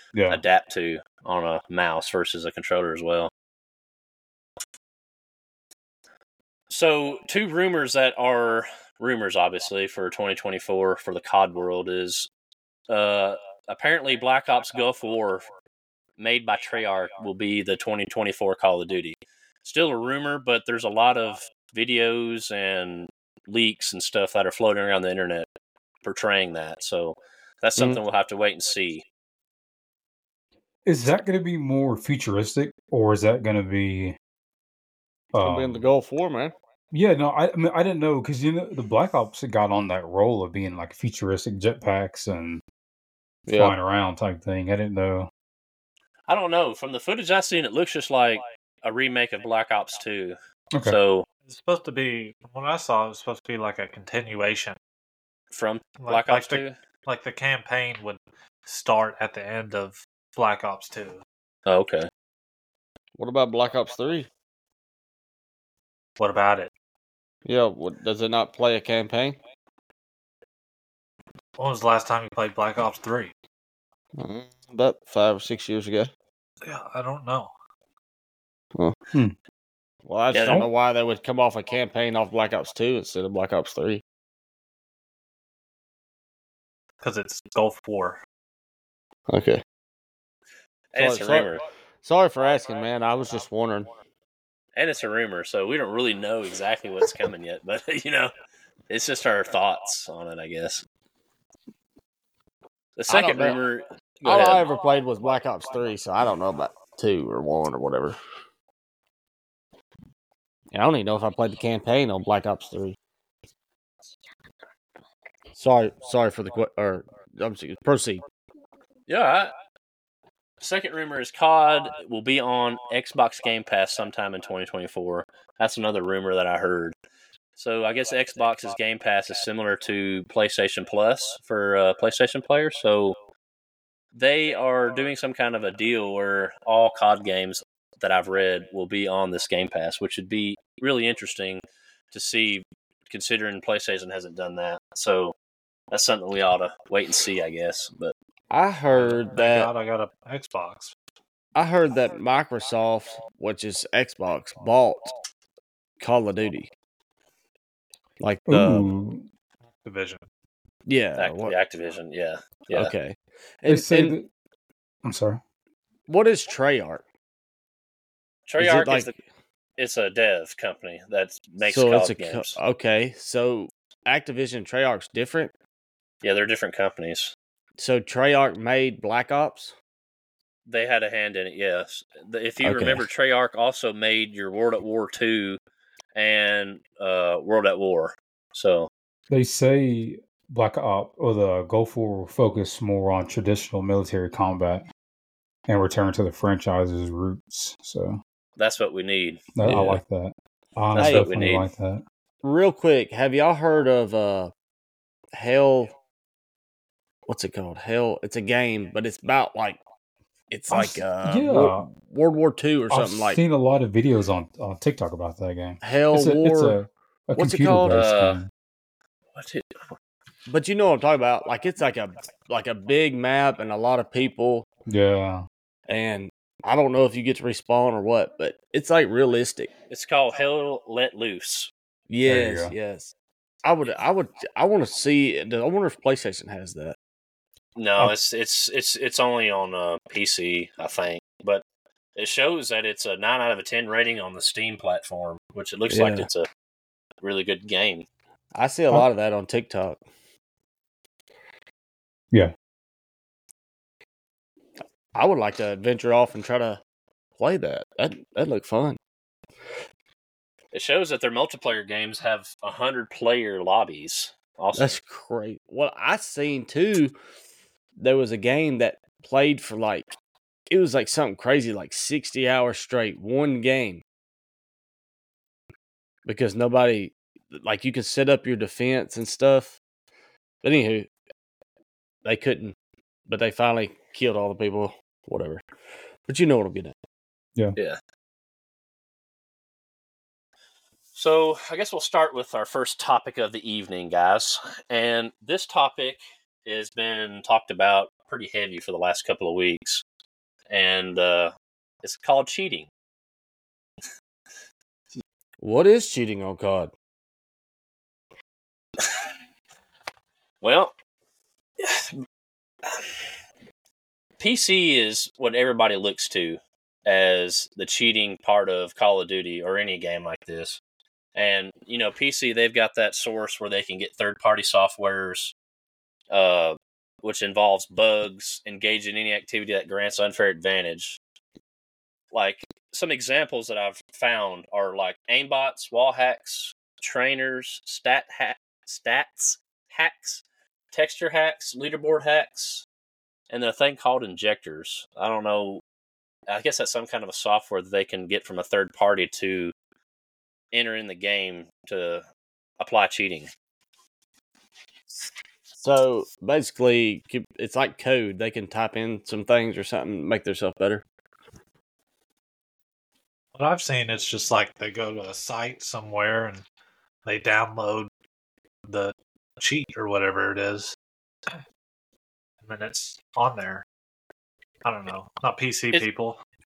yeah. adapt to on a mouse versus a controller as well. So, two rumors that are rumors, obviously, for 2024 for the COD world is uh, apparently Black Ops Gulf War, made by Treyarch, will be the 2024 Call of Duty. Still a rumor, but there's a lot of videos and leaks and stuff that are floating around the internet portraying that. So, that's Mhm. something we'll have to wait and see. Is that going to be more futuristic, or is that going to be? Gonna be in um, the Gulf War, man. Yeah, no, I, I mean I didn't know because you know the Black Ops had got on that role of being like futuristic jetpacks and Yeah. flying around type thing. I didn't know. I don't know. From the footage I've seen, it looks just like a remake of Black Ops 2. Okay, So It's supposed to be from what I saw. It was supposed to be like a continuation, from like, Black like Ops the 2. like the campaign would start at the end of Black Ops Two, Oh, okay. What about Black Ops Three? what about it? Yeah. What, does it not play a campaign? When was the last time you played Black Ops Three? Mm, About five or six years ago. Yeah, I don't know. Well, I just Yeah, don't that- know why they would come off a campaign off Black Ops Two instead of Black Ops Three. Because it's Gulf War. Okay. And it's a Sorry, rumor. Sorry for asking, man. I was just wondering. And it's a rumor. So we don't really know exactly what's coming yet. But, you know, it's just our thoughts on it, I guess. The I don't second know. rumor. Go All I ahead. ever played was Black Ops Three, so I don't know about two or one or whatever. And I don't even know if I played the campaign on Black Ops Three. Sorry, sorry for the que- or I'm sorry, proceed. Yeah. I, second rumor is COD will be on Xbox Game Pass sometime in 2024. That's another rumor that I heard. So I guess Xbox's Game Pass is similar to PlayStation Plus for uh, PlayStation players. So they are doing some kind of a deal where all COD games that I've read will be on this Game Pass, which would be really interesting to see, considering PlayStation hasn't done that. So that's something we ought to wait and see, I guess. But I Thank Uh, heard that God I got an Xbox. I heard that Microsoft, which is Xbox, bought Call of Duty. Like the Ooh, Division. yeah, Act- Uh, what- Activision, yeah. yeah. okay. they And, say and that- I'm sorry. what is Treyarch? Is it Treyarch is, like- the, it's a dev company that makes so COD it's a co- uh, games. okay. So Activision Treyarch's different. yeah, they're different companies. So Treyarch made Black Ops. They had a hand in it, yes. The- If you Okay. remember, Treyarch also made your World at War Two and uh, World at War. So They say Black Ops or the Gulf War will focus more on traditional military combat and return to the franchise's roots. So that's what we need. that, Yeah. I like that. I That's what we definitely need. like that. Real quick, have y'all heard of uh Hell? What's it called? Hell. It's a game, but it's about like it's I've like s- uh yeah. Wor- World War Two or I've something like seen a lot of videos on, on TikTok about that game. Hell It's a, War. it's a, a what's it computer called? based Uh, game. What's it? But you know what I'm talking about? Like it's like a like a big map and a lot of people Yeah. and I don't know if you get to respawn or what, but it's like realistic. It's called Hell Let Loose. you Yes, go. yes. I would I would I want to see I wonder if PlayStation has that. No, Oh. it's it's it's it's only on uh, PC, I think. But it shows that it's a nine out of a ten rating on the Steam platform, which it looks like Yeah. it's a really good game. I see a Oh. lot of that on TikTok. Yeah. I would like to venture off and try to play that. That that look fun. It shows that their multiplayer games have hundred player lobbies. Also, That's great. Well, I seen too. There was a game that played for like it was like something crazy, like sixty hours straight, one game. Because nobody, like, you can set up your defense and stuff. But anywho, they couldn't. But they finally killed all the people. Whatever. But you know what I'm getting at. So I guess we'll start with our first topic of the evening, guys. And this topic has been talked about pretty heavy for the last couple of weeks, and uh, it's called cheating. What is cheating on COD? Well, PC is what everybody looks to as the cheating part of Call of Duty or any game like this. And, you know, PC, they've got that source where they can get third party softwares, uh, which involves bugs, engage in any activity that grants unfair advantage. Like, some examples that I've found are like aimbots, wall hacks, trainers, stat ha- stats hacks, texture hacks, leaderboard hacks, and then a thing called injectors. I don't know. I guess that's some kind of a software that they can get from a third party to enter in the game to apply cheating. So basically, c- it's like code. They can type in some things or something, make themselves better. What I've seen, it's just like they go to a site somewhere and they download the cheat or whatever it is, and then it's on there. I don't know. Not PC It's- people.